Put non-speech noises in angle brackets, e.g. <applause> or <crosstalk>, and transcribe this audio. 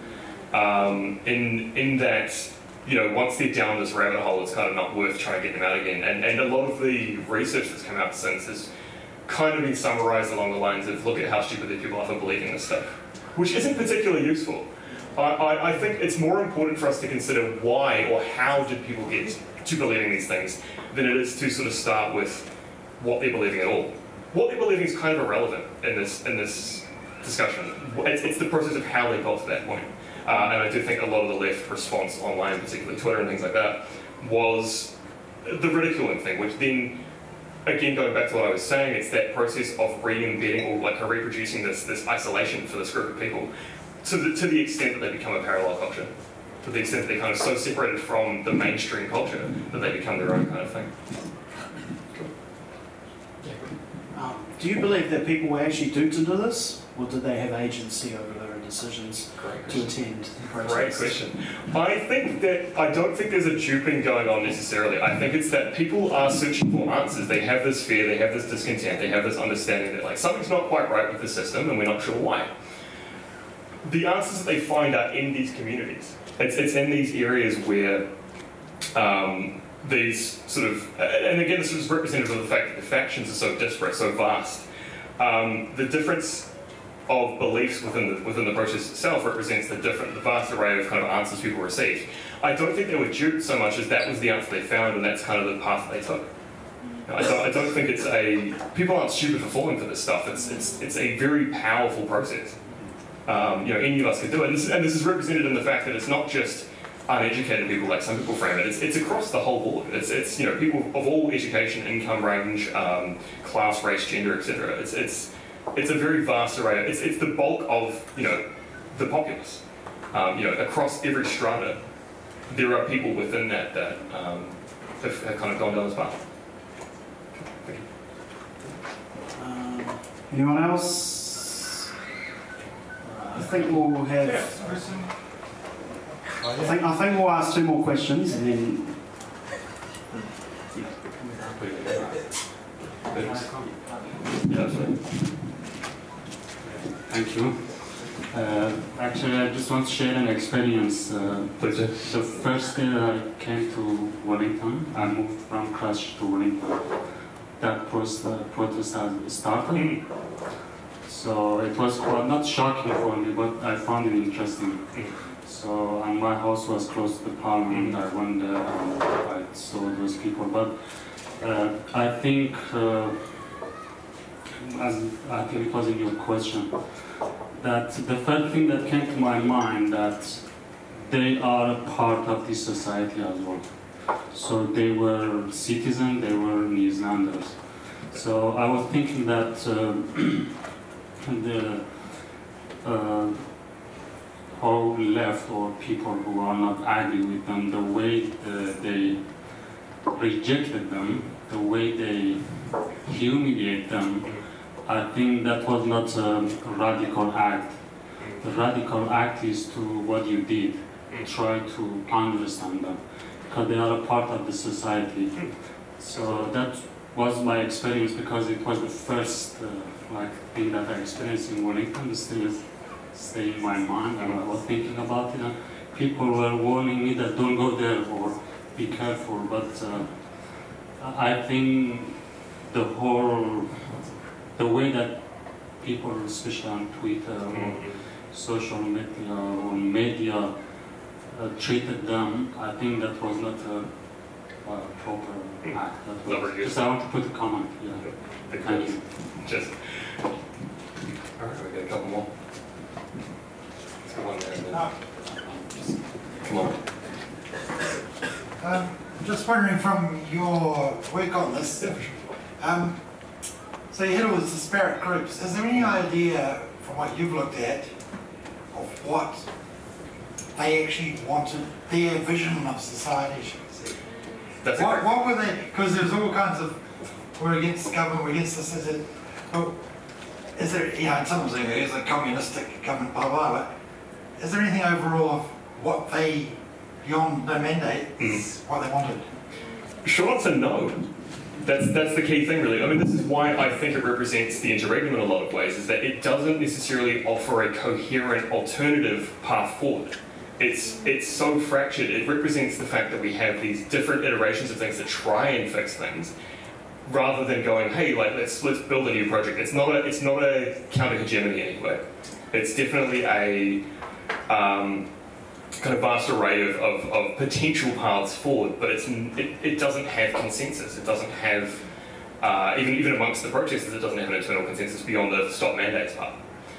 Um, in, in that, you know, once they're down this rabbit hole, it's kind of not worth trying to get them out again. And, and a lot of the research that's come out since has kind of been summarized along the lines of look at how stupid these people are for believing this stuff, which isn't particularly useful. I, I, I think it's more important for us to consider why or how did people get to believing these things than it is to sort of start with what they're believing at all. What they're believing is kind of irrelevant in this in this discussion. It's, it's the process of how they got to that point. Uh, and I do think a lot of the left response online, particularly Twitter and things like that, was the ridiculing thing, which then, again, going back to what I was saying, it's that process of re-embedding or like reproducing this, this isolation for this group of people to the, to the extent that they become a parallel culture, to the extent that they're kind of so separated from the mainstream culture that they become their own kind of thing. Um, do you believe that people were actually duped into this, or did they have agency over their decisions to attend the process? Great question. I think that I don't think there's a duping going on necessarily. I think it's that people are searching for answers. They have this fear, they have this discontent, they have this understanding that like something's not quite right with the system, and we're not sure why. The answers that they find are in these communities. It's, it's in these areas where um, these sort of, and again, this is representative of the fact that the factions are so disparate, so vast. Um, the difference of beliefs within the, within the process itself represents the different, the vast array of kind of answers people received. I don't think they were duped so much as that was the answer they found, and that's kind of the path they took. I don't, I don't think it's a people aren't stupid for falling for this stuff. It's it's it's a very powerful process. Um, you know, any of us could do it, and this, and this is represented in the fact that it's not just uneducated people like some people frame it. It's, it's across the whole board. It's, it's you know people of all education, income range, um, class, race, gender, etc. It's it's it's a very vast array. It's it's the bulk of you know the populace. Um, you know across every strata, there are people within that that um, have, have kind of gone down this path. Thank you. Um, anyone else? I think we'll have. I think I think we'll ask two more questions and then. Yeah, sorry. Thank you. Uh, actually, I just want to share an experience. Uh, the first day I came to Wellington, I moved from Christchurch to Wellington. That protest, uh, protest has started. So it was quite not shocking for me, but I found it interesting. So and my house was close to the parliament. I went there and I saw those people. But uh, I think, uh, as it was in your question, that the first thing that came to my mind that they are a part of this society as well. So they were citizens, they were New Zealanders. So I was thinking that uh, <clears throat> the uh, whole left or people who are not agree with them, the way uh, they rejected them, the way they humiliate them, I think that was not a radical act. The radical act is to what you did, try to understand them, because they are a part of the society. So that was my experience because it was the first uh, like thing that I experienced in Wellington. Still stay in my mind, and I was thinking about it. And people were warning me that don't go there or be careful, but uh, I think the whole the way that people, especially on Twitter or social media or media, uh, treated them, I think that was not a, a proper act. That was, very just I want to put a comment. Yeah. Thank you. Just. All right, we got a couple more. Let's go on there. and then- Come on. Um, just wondering from your work on this, um, so you had all these disparate groups. Is there any idea from what you've looked at of what they actually wanted, their vision of society, should? That's What, what were they, because there's all kinds of, we're against government, we're against this, is it, well, is there, you know, and someone's saying it's a communistic government, blah, blah, blah. Is there anything overall of what they, beyond their mandate, is what they wanted? Short answer, no. That's that's the key thing, really. I mean, this is why I think it represents the interregnum in a lot of ways, is that it doesn't necessarily offer a coherent alternative path forward. It's it's so fractured. It represents the fact that we have these different iterations of things that try and fix things, rather than going, hey, like let's let's build a new project. It's not a it's not a counter hegemony anyway. It's definitely a um, kind of vast array of, of, of potential paths forward, but it's it, it doesn't have consensus. It doesn't have uh, even even amongst the protesters, it doesn't have an internal consensus beyond the stop mandates part.